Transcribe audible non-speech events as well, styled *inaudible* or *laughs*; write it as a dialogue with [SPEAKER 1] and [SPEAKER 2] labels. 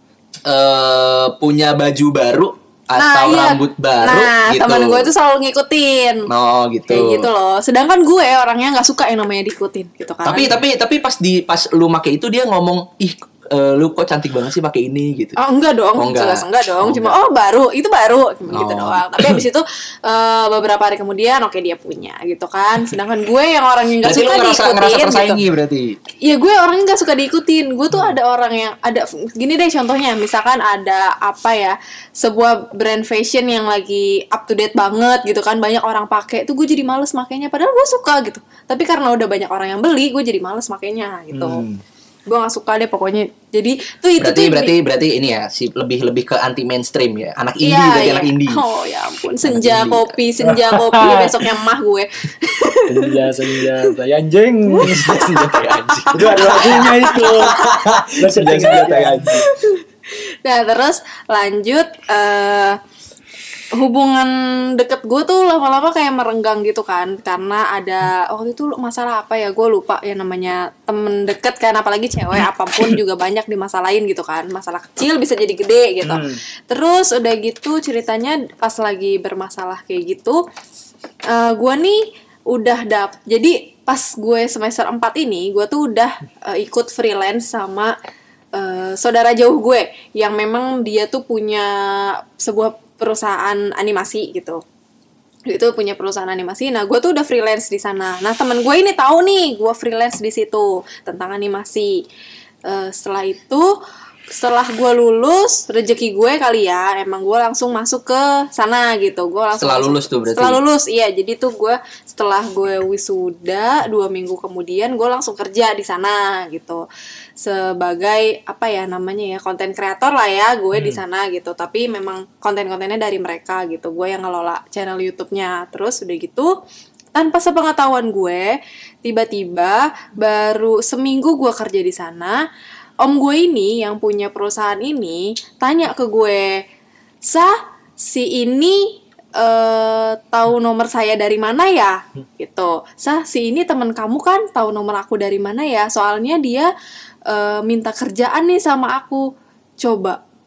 [SPEAKER 1] eh punya baju baru atau
[SPEAKER 2] iya.
[SPEAKER 1] rambut baru
[SPEAKER 2] nah,
[SPEAKER 1] gitu.
[SPEAKER 2] teman gue tuh selalu ngikutin.
[SPEAKER 1] Oh, gitu.
[SPEAKER 2] Kayak gitu loh. Sedangkan gue orangnya nggak suka yang namanya diikutin gitu kan.
[SPEAKER 1] Tapi tapi tapi pas di pas lu make itu dia ngomong ih eh, lu kok cantik banget sih pakai ini gitu.
[SPEAKER 2] Oh enggak dong,
[SPEAKER 1] Oh, enggak.
[SPEAKER 2] jelas enggak dong.
[SPEAKER 1] Oh,
[SPEAKER 2] Cuma oh baru, itu baru Cuma gitu
[SPEAKER 1] Oh.
[SPEAKER 2] doang. Tapi habis
[SPEAKER 1] *laughs*
[SPEAKER 2] itu eh, beberapa hari kemudian oke dia punya gitu kan. Sedangkan gue yang orang yang enggak
[SPEAKER 1] berarti lu
[SPEAKER 2] suka
[SPEAKER 1] ngerasa ngerasa
[SPEAKER 2] diikutin gitu.
[SPEAKER 1] tersaingi berarti.
[SPEAKER 2] Ya gue orangnya nggak suka diikutin. Gue tuh ada orang yang ada gini deh contohnya. Misalkan ada apa ya sebuah brand fashion yang lagi up to date banget gitu kan banyak orang pakai. Tuh gue jadi males makainya. Padahal gue suka gitu. Tapi karena udah banyak orang yang beli, gue jadi males makainya gitu. Gue nggak suka deh pokoknya. Jadi tuh itu
[SPEAKER 1] Hmm. berarti
[SPEAKER 2] tuh
[SPEAKER 1] berarti berarti ini ya si lebih lebih ke anti mainstream ya anak indie
[SPEAKER 2] Iya,
[SPEAKER 1] berarti
[SPEAKER 2] iya.
[SPEAKER 1] anak indie
[SPEAKER 2] Oh ya ampun, senja
[SPEAKER 1] indie.
[SPEAKER 2] kopi, senja kopi besoknya mah gue.
[SPEAKER 3] Senja, senja, tai
[SPEAKER 2] *laughs*
[SPEAKER 3] anjing.
[SPEAKER 1] Senja tai anjing.
[SPEAKER 3] itu ada lagunya
[SPEAKER 1] *laughs*
[SPEAKER 3] itu. Senja, senja, tai anjing.
[SPEAKER 2] Nah, terus lanjut eh hubungan deket gue tuh lama-lama kayak merenggang gitu kan karena ada waktu itu masalah apa ya gue lupa ya namanya temen deket kan apalagi cewek
[SPEAKER 1] Hmm.
[SPEAKER 2] apapun juga banyak dimasalahin gitu kan masalah kecil bisa jadi gede gitu
[SPEAKER 1] Hmm.
[SPEAKER 2] terus udah gitu ceritanya pas lagi bermasalah kayak gitu eh gue nih udah dap jadi pas gue semester 4 ini gue tuh udah eh, ikut freelance sama eh, saudara jauh gue yang memang dia tuh punya sebuah perusahaan animasi gitu dia itu punya perusahaan animasi. Nah, gue tuh udah freelance di sana. Nah, temen gue ini tahu nih, gue freelance di situ tentang animasi. Eh, setelah itu setelah gue lulus rezeki gue kali ya emang gue langsung masuk ke sana gitu gue langsung
[SPEAKER 1] Setelah
[SPEAKER 2] masuk-
[SPEAKER 1] lulus tuh berarti? ya?
[SPEAKER 2] setelah lulus iya jadi tuh gue setelah gue wisuda dua minggu kemudian gue langsung kerja di sana gitu sebagai apa ya namanya ya konten kreator lah ya gue di sana gitu tapi memang konten-kontennya dari mereka gitu gue yang ngelola channel YouTube-nya terus udah gitu tanpa sepengetahuan gue tiba-tiba baru seminggu gue kerja di sana om gue ini yang punya perusahaan ini tanya ke gue sa si ini eh tahu nomor saya dari mana ya gitu sa si ini teman kamu kan tahu nomor aku dari mana ya soalnya dia eh, minta kerjaan nih sama aku coba